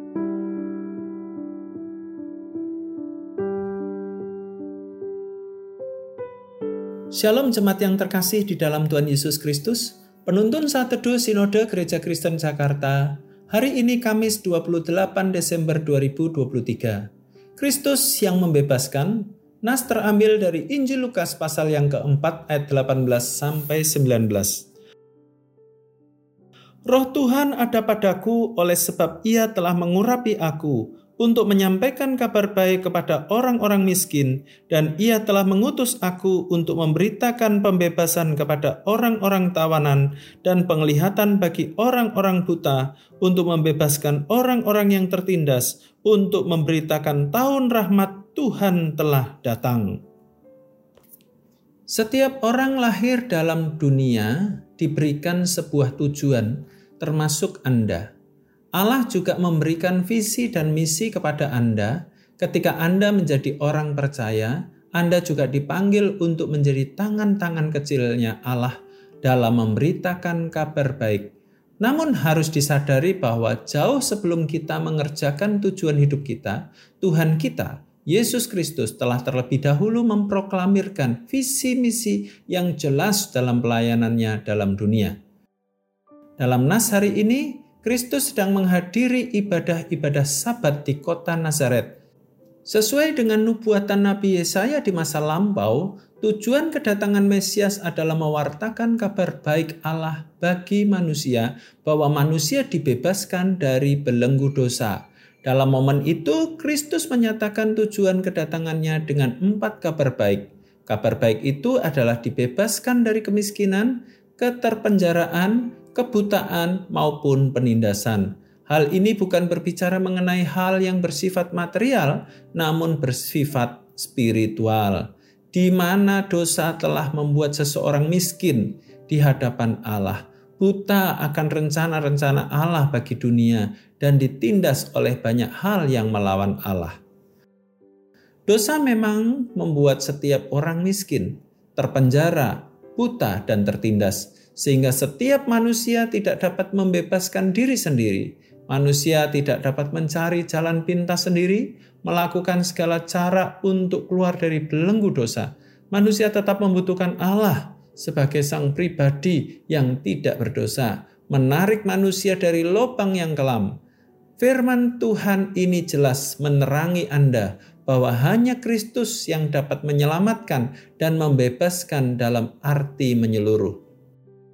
jemaat yang terkasih di dalam Tuhan Yesus Kristus. Penuntun saat teduh Sinode Gereja Kristen Jakarta. Hari ini Kamis 28 Desember 2023. Kristus yang membebaskan. Nas terambil dari Injil Lukas pasal yang keempat ayat 18 sampai 19. Roh Tuhan ada padaku oleh sebab ia telah mengurapi aku untuk menyampaikan kabar baik kepada orang-orang miskin, dan Ia telah mengutus aku untuk memberitakan pembebasan kepada orang-orang tawanan dan penglihatan bagi orang-orang buta, untuk membebaskan orang-orang yang tertindas, untuk memberitakan tahun rahmat Tuhan telah datang. Setiap orang lahir dalam dunia diberikan sebuah tujuan, termasuk Anda Allah juga memberikan visi dan misi kepada Anda. Ketika Anda menjadi orang percaya, Anda juga dipanggil untuk menjadi tangan-tangan kecilnya Allah dalam memberitakan kabar baik. Namun harus disadari bahwa jauh sebelum kita mengerjakan tujuan hidup kita, Tuhan kita, Yesus Kristus telah terlebih dahulu memproklamirkan visi misi yang jelas dalam pelayanannya dalam dunia. Dalam nas hari ini, Kristus sedang menghadiri ibadah-ibadah Sabat di kota Nazaret. Sesuai dengan nubuatan Nabi Yesaya di masa lampau, tujuan kedatangan Mesias adalah mewartakan kabar baik Allah bagi manusia bahwa manusia dibebaskan dari belenggu dosa. Dalam momen itu, Kristus menyatakan tujuan kedatangannya dengan empat kabar baik. Kabar baik itu adalah dibebaskan dari kemiskinan, keterpenjaraan, kebutaan, maupun penindasan. Hal ini bukan berbicara mengenai hal yang bersifat material, namun bersifat spiritual, di mana dosa telah membuat seseorang miskin di hadapan Allah, buta akan rencana-rencana Allah bagi dunia, dan ditindas oleh banyak hal yang melawan Allah. Dosa memang membuat setiap orang miskin, terpenjara, buta, dan tertindas sehingga setiap manusia tidak dapat membebaskan diri sendiri. Manusia tidak dapat mencari jalan pintas sendiri, melakukan segala cara untuk keluar dari belenggu dosa. Manusia tetap membutuhkan Allah sebagai sang pribadi yang tidak berdosa, menarik manusia dari lubang yang kelam. Firman Tuhan ini jelas menerangi Anda bahwa hanya Kristus yang dapat menyelamatkan dan membebaskan dalam arti menyeluruh.